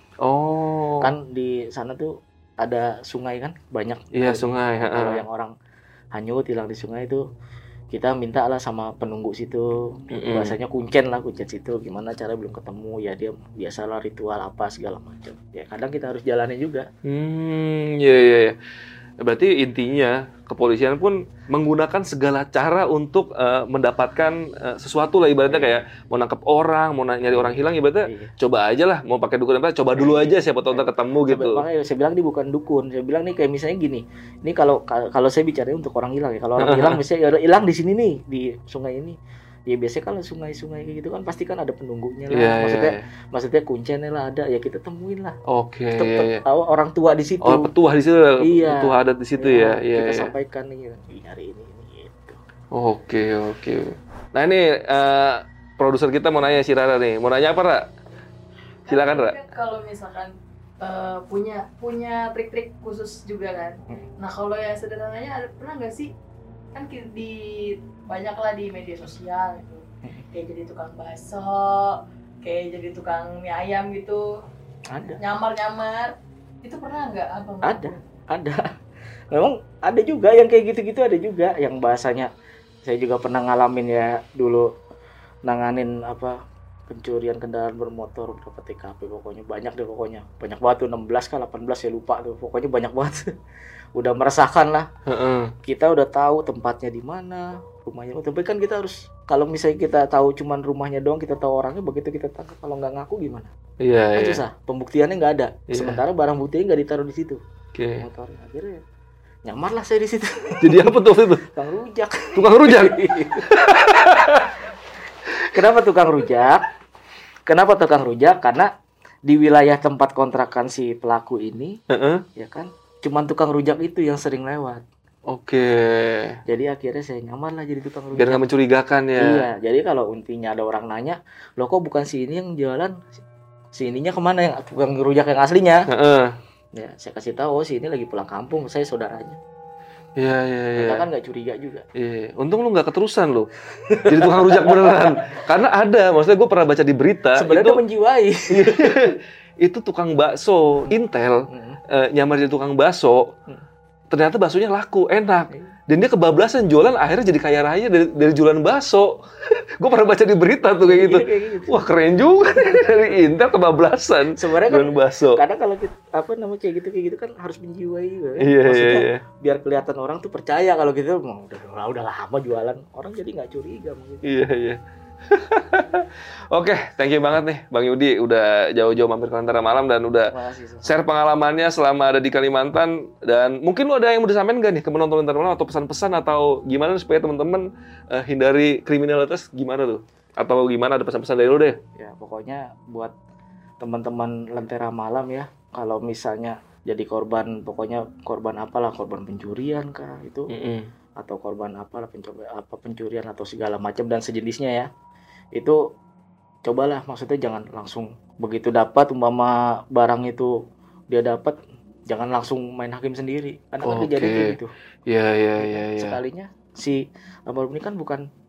Oh. kan di sana tuh ada sungai kan banyak Iya, sungai, kalau yang orang hanyut hilang di sungai itu kita minta lah sama penunggu situ. Mm-mm. bahasanya kuncen lah kuncen situ. Gimana cara belum ketemu? Ya dia biasalah ritual apa segala macam. Ya kadang kita harus jalani juga. Hmm, iya iya iya. Berarti intinya kepolisian pun menggunakan segala cara untuk eh, mendapatkan eh, sesuatu lah ibaratnya kayak mau nangkep orang, mau nyari orang hilang ibaratnya Iya. coba aja lah mau pakai dukun apa coba dulu aja siapa tahu ketemu gitu. Makanya saya bilang ini bukan dukun saya bilang nih kayak misalnya gini ini kalau kalau saya bicara untuk orang hilang ya kalau orang hilang misalnya ya hilang di sini nih di sungai ini ya biasanya kalau sungai-sungai kayak gitu kan pasti kan ada penunggunya lah Iya iya. maksudnya iya. maksudnya kuncennya lah ada ya kita temuin lah Oke. Tetep iya, iya. tahu orang tua di situ Oh petuah di situ, Iya. petuah adat di situ ya. Iya kita iya. sampaikan nih "Ih, hari ini ini gitu Oke oke. Nah ini eh, produser kita mau nanya si Rara nih, mau nanya apa Ra? Silakan Ra. Kan kalau misalkan eh, punya punya trik-trik khusus juga kan. Hmm. Nah kalau yang sederhananya ada pernah nggak sih kan di banyak lah di media sosial gitu. Kayak jadi tukang bakso kayak jadi tukang mie ayam gitu. Ada. Nyamar-nyamar. Itu pernah nggak abang? Ada. ada. Memang ada juga yang kayak gitu-gitu ada juga yang bahasanya. Saya juga pernah ngalamin ya dulu nanganin apa pencurian kendaraan bermotor berapa TKP pokoknya. Banyak deh pokoknya. Banyak banget tuh 16 kah 18 saya lupa tuh. Pokoknya banyak banget udah meresahkan lah Heeh. kita udah tahu tempatnya di mana rumahnya tapi kan kita harus kalau misalnya kita tahu cuman rumahnya doang kita tahu orangnya begitu kita tangkap kalau nggak ngaku gimana Iya, kan iya. susah pembuktiannya nggak ada Iya. sementara barang buktinya nggak ditaruh di situ Oke. motornya akhirnya nyamar lah saya di situ Jadi apa tuh itu? tukang rujak Tukang rujak. kenapa tukang rujak kenapa tukang rujak karena di wilayah tempat kontrakan si pelaku ini Heeh. ya kan cuman tukang rujak itu yang sering lewat Oke. jadi akhirnya saya nyamar lah jadi tukang rujak Biar nggak mencurigakan ya. Iya, jadi kalau intinya ada orang nanya, lo kok bukan si ini yang jualan, si ininya ke mana yang tukang rujak yang aslinya? Heeh. Ya, saya kasih tahu, oh si ini lagi pulang kampung, saya saudaranya. Iya, iya, iya. Mereka kan nggak curiga juga. Iya, untung lu nggak keterusan lu. Jadi tukang rujak beneran. Karena ada, maksudnya gue pernah baca di berita Sebenarnya itu menjiwai. itu tukang bakso Intel Hmm. Eh, nyamar jadi tukang bakso. Hmm. Ternyata baksonya laku, enak. Iya. Dan dia kebablasan jualan akhirnya jadi kaya raya dari, dari jualan bakso. gue pernah baca di berita tuh kayak gitu. Iya, kayak gitu. Wah keren juga dari Intel kebablasan Sebenarnya kan jualan bakso. kadang kalau kita, apa namanya kayak gitu kayak gitu kan harus menjiwai juga. kan. Iya iya Maksudnya iya. biar kelihatan orang tuh percaya kalau gitu "Mau udah, udah udah lama jualan orang jadi nggak curiga gitu. mungkin. Iya iya. Oke, thank you banget nih Bang Yudi. Udah jauh-jauh mampir ke Lentera Malam dan udah Makasih. Share pengalamannya selama ada di Kalimantan. Dan mungkin lu ada yang mau disampaikan gak nih ke penonton Lentera Malam atau pesan-pesan atau gimana supaya teman-teman eh, hindari kriminalitas? Gimana tuh? Atau gimana? Ada pesan-pesan dari lu deh? Ya pokoknya buat teman-teman lentera malam ya, kalau misalnya jadi korban, pokoknya korban apalah, korban pencurian kah itu, atau korban apalah pencoba apa pencurian atau segala macam dan sejenisnya ya, itu cobalah maksudnya jangan langsung begitu dapat umpama barang itu dia dapat jangan langsung main hakim sendiri karena kan Oke. kejadian kayak gitu Iya iya iya iya. sekalinya si almarhum ini kan bukan